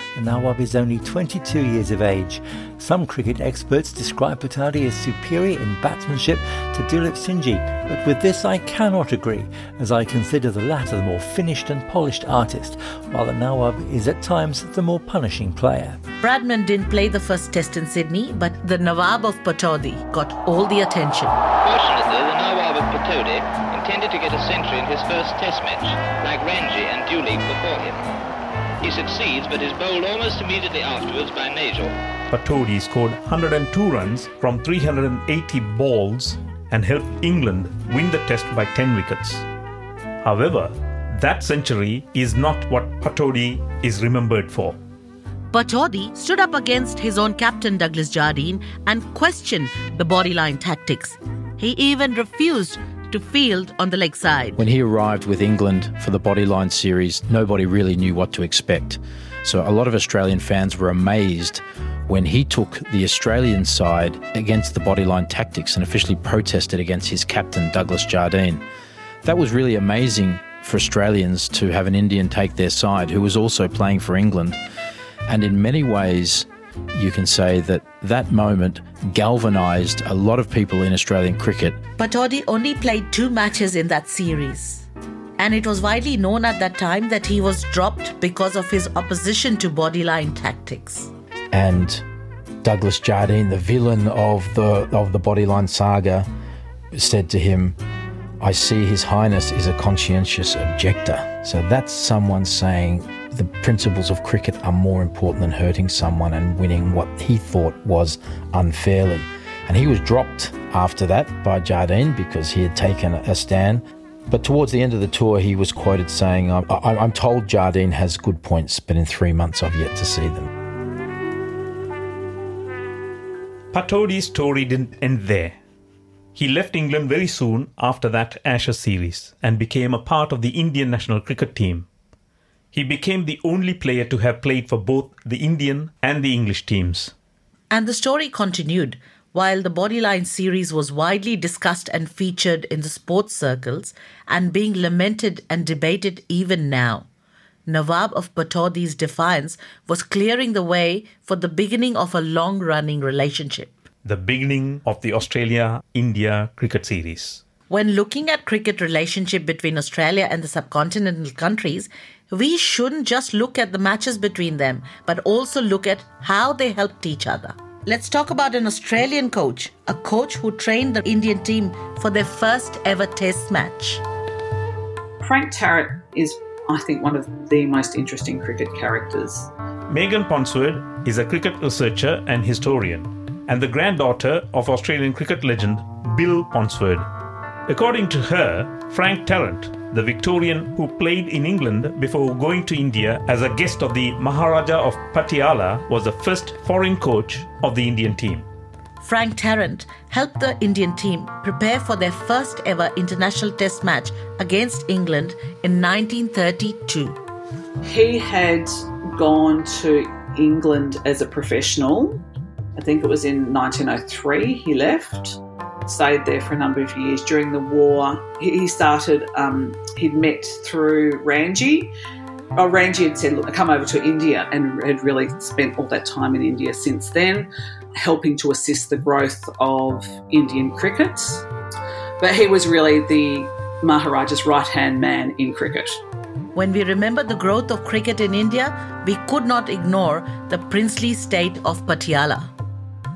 The Nawab is only 22 years of age. Some cricket experts describe Pataudi as superior in batsmanship to Dulip Singh, but with this I cannot agree, as I consider the latter the more finished and polished artist, while the Nawab is at times the more punishing player. Bradman didn't play the first test in Sydney, but the Nawab of Pataudi got all the attention. Fortunately, the Nawab of Pataudi intended to get a century in his first test match, like Ranji and Dulip before him. He succeeds, but is bowled almost immediately afterwards by Nagel. Pataudi scored 102 runs from 380 balls and helped England win the test by 10 wickets. However, that century is not what Pataudi is remembered for. Pataudi stood up against his own captain Douglas Jardine and questioned the bodyline tactics. He even refused to field on the leg side. When he arrived with England for the Bodyline series, nobody really knew what to expect. So a lot of Australian fans were amazed when he took the Australian side against the Bodyline tactics and officially protested against his captain, Douglas Jardine. That was really amazing for Australians to have an Indian take their side who was also playing for England. And in many ways, you can say that that moment galvanised a lot of people in Australian cricket. Pataudi only played two matches in that series. And it was widely known at that time that he was dropped because of his opposition to bodyline tactics. And Douglas Jardine, the villain of the of the Bodyline saga, said to him, I see His Highness is a conscientious objector. So that's someone saying the principles of cricket are more important than hurting someone and winning what he thought was unfairly. And he was dropped after that by Jardine because he had taken a stand. But towards the end of the tour, he was quoted saying, I- I'm told Jardine has good points, but in three months I've yet to see them. Pataudi's story didn't end there. He left England very soon after that Ashes series and became a part of the Indian national cricket team. He became the only player to have played for both the Indian and the English teams. And the story continued. While the Bodyline series was widely discussed and featured in the sports circles and being lamented and debated even now, Nawab of Pataudi's defiance was clearing the way for the beginning of a long running relationship. The beginning of the Australia India cricket series. When looking at cricket relationship between Australia and the subcontinental countries, we shouldn't just look at the matches between them, but also look at how they helped each other. Let's talk about an Australian coach, a coach who trained the Indian team for their first ever test match. Frank Tarrant is, I think, one of the most interesting cricket characters. Megan Ponsford is a cricket researcher and historian, and the granddaughter of Australian cricket legend Bill Ponsford. According to her, Frank Tarrant, the Victorian who played in England before going to India as a guest of the Maharaja of Patiala, was the first foreign coach of the Indian team. Frank Tarrant helped the Indian team prepare for their first ever international test match against England in 1932. He had gone to England as a professional. I think it was in 1903 he left. Stayed there for a number of years. During the war, he started, um, he'd met through Ranji. Oh, Ranji had said, Look, come over to India and had really spent all that time in India since then, helping to assist the growth of Indian cricket. But he was really the Maharaja's right hand man in cricket. When we remember the growth of cricket in India, we could not ignore the princely state of Patiala.